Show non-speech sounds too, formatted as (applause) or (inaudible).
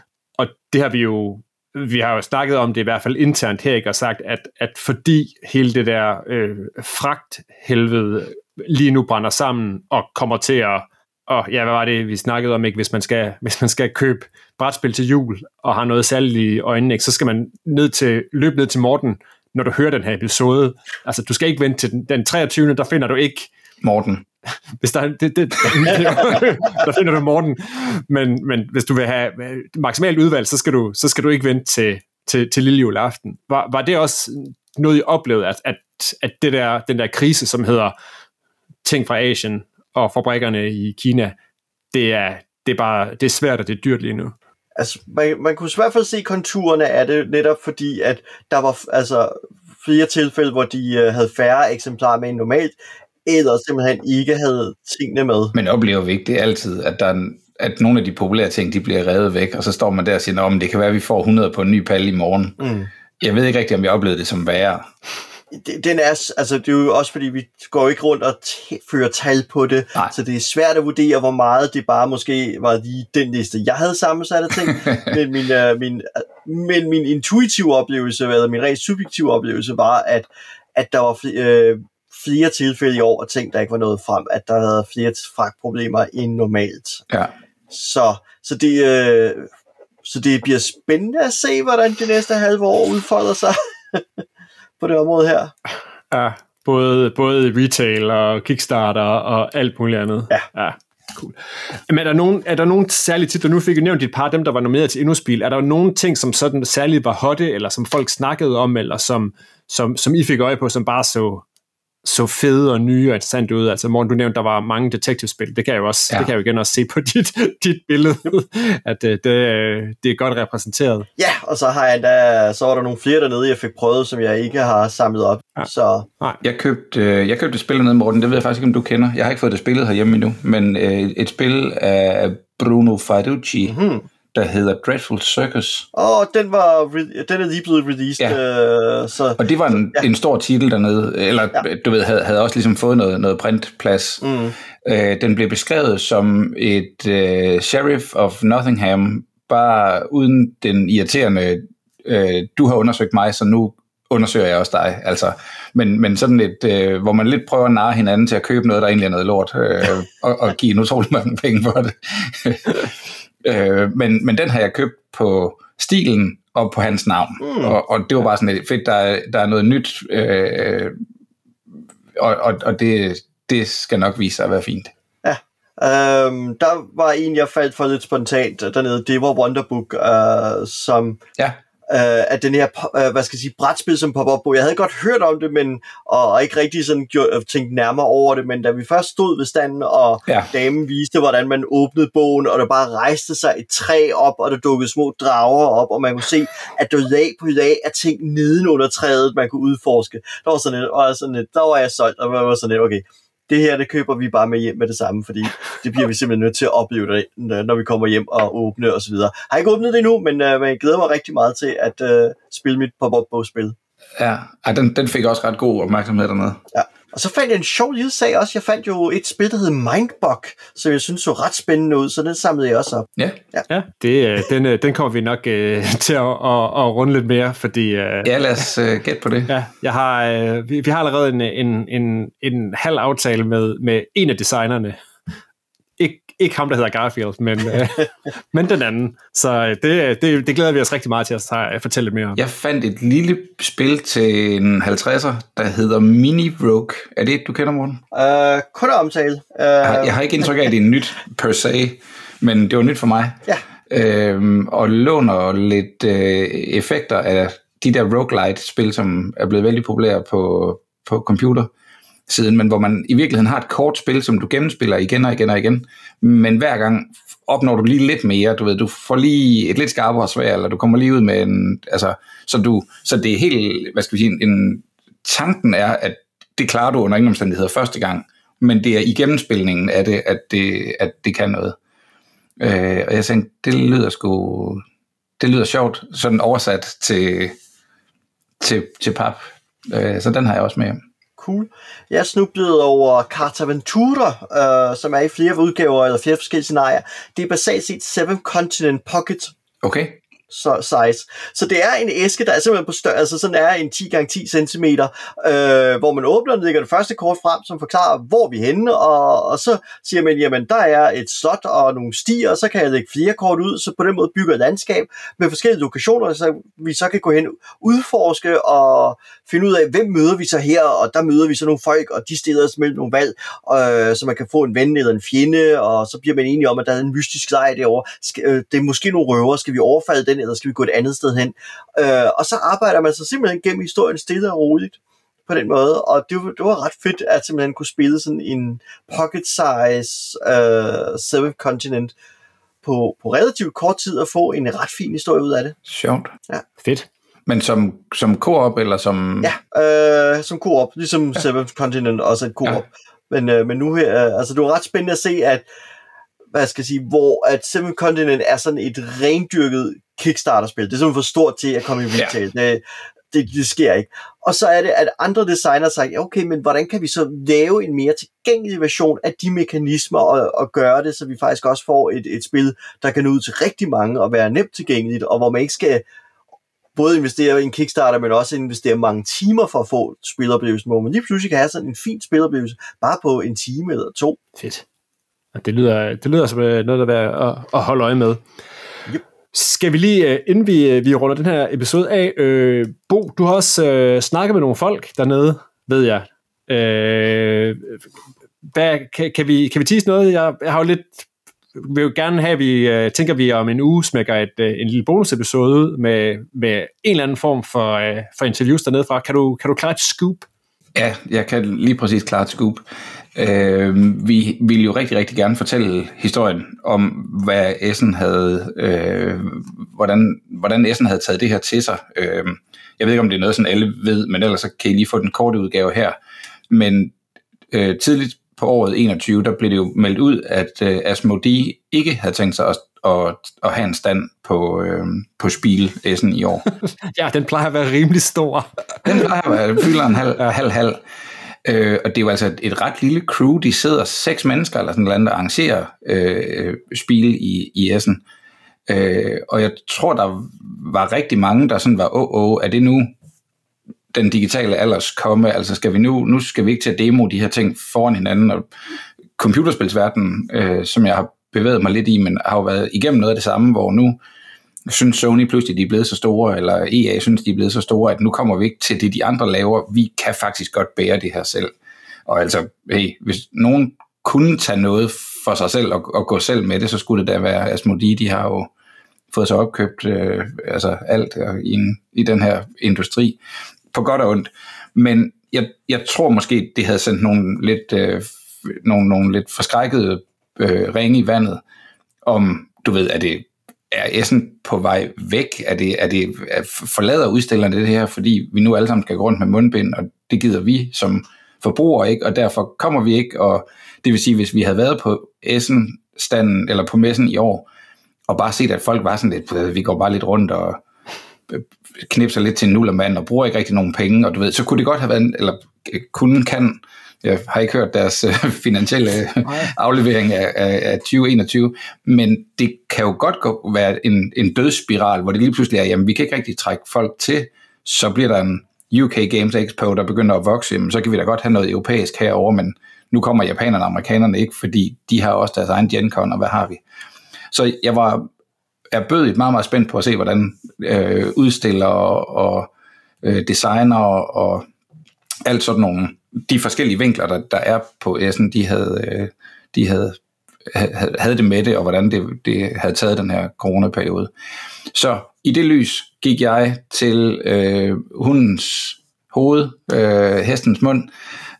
Og det har vi jo, vi har jo snakket om det i hvert fald internt her, ikke, og sagt, at, at fordi hele det der øh, fragthelvede lige nu brænder sammen og kommer til at, og ja, hvad var det, vi snakkede om, ikke? Hvis man skal, (laughs) hvis man skal købe brætspil til jul og har noget særligt i øjnene, ikke? så skal man ned til, løbe ned til Morten, når du hører den her episode. Altså, du skal ikke vente til den, den 23. Der finder du ikke Morten. (laughs) hvis der, det, det, (laughs) der finder du Morten. Men, men hvis du vil have øh, maksimalt udvalg, så skal du, så skal du ikke vente til, til, til lille juleaften. Var, var det også noget, I oplevede, at, at, at det der, den der krise, som hedder ting fra Asien og fabrikkerne i Kina, det er, det er bare det er svært, og det er dyrt lige nu. Altså, man, man kunne i hvert fald se konturerne af det, netop fordi, at der var altså flere tilfælde, hvor de øh, havde færre eksemplarer med end normalt, eller simpelthen ikke havde tingene med. Men oplever vi ikke det altid, at der er en, at nogle af de populære ting, de bliver revet væk, og så står man der og siger, om det kan være, at vi får 100 på en ny palle i morgen. Mm. Jeg ved ikke rigtig, om jeg oplevede det som værre. Den er, altså det er jo også fordi, vi går ikke rundt og fører tal på det, Nej. så det er svært at vurdere, hvor meget det bare måske var lige den liste, jeg havde sammensat af ting, (laughs) men min, uh, min, uh, men min intuitive oplevelse, eller min rent subjektive oplevelse, var, at, at der var uh, flere tilfælde i år af ting, der ikke var nået frem, at der havde flere fragtproblemer end normalt. Ja. Så, så, det, øh, så det bliver spændende at se, hvordan det næste halve år udfolder sig (laughs) på det område her. Ja, både, både retail og Kickstarter og alt muligt andet. Ja. ja cool. Men er der, nogen, er der nogen særlige titler? Nu fik jeg nævnt et par af dem, der var nomineret til Indospil. Er der nogen ting, som sådan særligt var hotte, eller som folk snakkede om, eller som, som, som I fik øje på, som bare så, så fede og nye og interessante ud? Altså Morten, du nævnte, der var mange detective-spil. Det kan jeg jo også, ja. Det kan jeg jo igen også se på (laughs) dit, dit billede, at øh, det, øh, det er godt repræsenteret. Ja, og så har jeg endda, så var der nogle flere dernede, jeg fik prøvet, som jeg ikke har samlet op. Ja. Så Jeg købte, øh, jeg købte et spil ned, Morten, det ved jeg faktisk ikke, om du kender. Jeg har ikke fået det spillet herhjemme endnu, men et spil af Bruno Faducci, hmm. Der hedder Dreadful Circus. og den, var, den er lige blevet released, ja. øh, så Og det var en, Ja. en stor titel dernede, eller Ja. du ved, havde, havde også ligesom fået noget, noget printplads. mm, Øh, den blev beskrevet som et øh, Sheriff of Nottingham, bare uden den irriterende, øh, du har undersøgt mig, så nu undersøger jeg også dig. Altså, men, men sådan et, øh, hvor man lidt prøver at narre hinanden til at købe noget, der egentlig er noget lort, øh, og, og give en utrolig mange penge for det. (laughs) øh, men, men den har jeg købt på stilen og på hans navn. Mm. Og, og det var bare sådan lidt fedt, der, er- der er noget nyt, øh, og, og, og det, det skal nok vise sig at være fint. Øhm, der var en, jeg faldt for lidt spontant dernede. Det var Wonderbook, øh, som Ja. Øh, at den her, øh, hvad skal jeg sige, brætspil som pop op på. Jeg havde godt hørt om det, men og, og ikke rigtig sådan gjort, øh, tænkt nærmere over det, men da vi først stod ved standen, og Ja. damen viste, hvordan man åbnede bogen, og der bare rejste sig et træ op, og der dukkede små drager op, og man kunne se, at der lag på lag af ting nedenunder træet, man kunne udforske. Der var sådan et, og sådan et, der var jeg solgt, og var sådan et, okay, det her, det køber vi bare med hjem med det samme, fordi det bliver vi simpelthen nødt til at opleve, det, når vi kommer hjem og åbne og så videre. Har ikke åbnet det endnu, men, øh, men jeg glæder mig rigtig meget til at øh, spille mit pop-up bogspil. Ja, Ej, den, den fik også ret god opmærksomhed dernede. Ja. Og så fandt jeg en sjov lille sag også. Jeg fandt jo et spil, der hed Mindbug, som jeg synes så ret spændende ud, så den samlede jeg også op. Ja, Ja, det, øh, den, øh, den kommer vi nok øh, (laughs) til at, at, at runde lidt mere, fordi øh, ja lad os uh, gætte på det. ja, jeg har, øh, vi, vi har allerede en, en, en, en halv aftale med, med en af designerne. Ik, ikke ham, der hedder Garfield, men, øh, (laughs) men den anden. Så øh, det, det, det glæder vi os rigtig meget til at tage- fortælle lidt mere om. Jeg fandt et lille spil til en 50'er, der hedder Mini Rogue. Er det et, du kender, Morten? Uh, kun at omtale. Uh, Jeg har, jeg har ikke indtryk af, at det er nyt per se, men det var nyt for mig. Ja. Øhm, og låner lidt øh, effekter af de der roguelite-spil, som er blevet vældig populære på, på computer siden, men hvor man i virkeligheden har et kort spil, som du gennemspiller igen og igen og igen, men hver gang opnår du lige lidt mere, du ved, du får lige et lidt skarpere svær, eller du kommer lige ud med en, altså, så, du, så det er helt, hvad skal vi sige, en, tanken er, at det klarer du under ingen omstændigheder første gang, men det er i gennemspilningen af det, at det, at det kan noget. Øh, og jeg tænkte, det lyder sgu, det lyder sjovt, sådan oversat til, til, til pap. Øh, så den har jeg også med. Cool. Jeg snublede over Carta Ventura, øh, som er i flere udgaver eller flere forskellige scenarier. Det er basalt set Seven Continent Pocket. Okay så, size. Så det er en æske, der er simpelthen på størrelse, altså sådan er en 10x10 cm, øh, hvor man åbner den, lægger det første kort frem, som forklarer, hvor vi er henne, og, og så siger man, jamen der er et slot og nogle stier, og så kan jeg lægge flere kort ud, så på den måde bygger et landskab med forskellige lokationer, så vi så kan gå hen udforske og finde ud af, hvem møder vi så her, og der møder vi så nogle folk, og de stiller os mellem nogle valg, øh, så man kan få en ven eller en fjende, og så bliver man enige om, at der er en mystisk lejr derovre. Skal, øh, det er måske nogle røver, skal vi overfalde den, eller skal vi gå et andet sted hen? Øh, og så arbejder man sig simpelthen gennem historien stille og roligt på den måde, og det var, det var ret fedt, at simpelthen kunne spille sådan en pocket size uh, Seventh Continent på, på relativt kort tid og få en ret fin historie ud af det. Sjovt. Ja. Fedt. Men som, som co-op, eller som... Ja, øh, som co-op, ligesom ja. Seventh Continent også et co-op. Ja. Men, øh, men nu her, altså det var ret spændende at se, at hvad skal jeg sige, hvor at Seven Continent er sådan et rendyrket Kickstarter-spil. Det er simpelthen for stort til at komme i retail. Ja. Det, det, det sker ikke. Og så er det, at andre designere siger, okay, men hvordan kan vi så lave en mere tilgængelig version af de mekanismer og, og gøre det, så vi faktisk også får et, et spil, der kan nå ud til rigtig mange og være nemt tilgængeligt, og hvor man ikke skal både investere i en Kickstarter, men også investere mange timer for at få spiloplevelsen, hvor man lige pludselig kan have sådan en fin spiloplevelse, bare på en time eller to. Fedt. Det lyder, det lyder som øh, noget, der er værd at, at holde øje med. Yep. Skal vi lige, øh, inden vi, øh, vi runder den her episode af, øh, Bo, du har også øh, snakket med nogle folk dernede, ved jeg. Øh, hvad, kan, kan, vi, kan vi tease noget? Jeg, jeg har jo lidt vil jo gerne have, at vi øh, tænker, at vi om en uge smækker et, øh, en lille bonusepisode ud med, med en eller anden form for, øh, for interviews dernede fra. Kan du, kan du klare et scoop? Ja, jeg kan lige præcis klare et scoop. Uh, vi ville jo rigtig, rigtig gerne fortælle historien om, hvad Essen havde, uh, hvordan, hvordan Essen havde taget det her til sig. Uh, jeg ved ikke, om det er noget, sådan alle ved, men ellers så kan I lige få den korte udgave her. Men uh, tidligt på året 21, der blev det jo meldt ud, at øh, Asmodee ikke havde tænkt sig at, at, at have en stand på, øh, på Spil Essen i år. (laughs) ja, den plejer at være rimelig stor. den plejer at være, fylder en halv, halv, halv. Øh, og det er jo altså et, et ret lille crew, de sidder seks mennesker eller sådan noget, der arrangerer øh, Spil i, i Essen. Øh, og jeg tror, der var rigtig mange, der sådan var, åh, oh, oh, er det nu den digitale alders komme, altså skal vi nu, nu skal vi ikke til at demo de her ting foran hinanden, og computerspilsverdenen, øh, som jeg har bevæget mig lidt i, men har jo været igennem noget af det samme, hvor nu synes Sony pludselig, de er blevet så store, eller EA synes, de er blevet så store, at nu kommer vi ikke til det, de andre laver. Vi kan faktisk godt bære det her selv. Og altså, hey, hvis nogen kunne tage noget for sig selv og, og gå selv med det, så skulle det da være Asmodee, de har jo fået sig opkøbt øh, altså alt øh, i, en, i den her industri på godt og ondt. Men jeg, jeg tror måske, det havde sendt nogle lidt, øh, nogle, nogle lidt forskrækkede øh, ringe i vandet, om, du ved, er det er Essen på vej væk? Er det, er det er forlader udstillerne det her, fordi vi nu alle sammen skal gå rundt med mundbind, og det gider vi som forbrugere ikke, og derfor kommer vi ikke, og det vil sige, hvis vi havde været på Essen standen eller på messen i år, og bare set, at folk var sådan lidt, vi går bare lidt rundt og knipser lidt til en nullermand og bruger ikke rigtig nogen penge, og du ved, så kunne det godt have været, eller kunne kan, jeg har ikke hørt deres øh, (laughs) finansielle aflevering af, af, af 2021, men det kan jo godt gå, være en, en dødsspiral, hvor det lige pludselig er, jamen vi kan ikke rigtig trække folk til, så bliver der en UK Games Expo, der begynder at vokse, jamen, så kan vi da godt have noget europæisk herover, men nu kommer japanerne og amerikanerne ikke, fordi de har også deres egen GenCon, og hvad har vi? Så jeg var er bødigt meget, meget spændt på at se, hvordan øh, udstiller og, og øh, designer og alt sådan nogle, de forskellige vinkler, der, der er på Essen, de havde, øh, de havde, havde det med det, og hvordan det, det havde taget den her coronaperiode. Så i det lys gik jeg til øh, hundens hoved, øh, hestens mund,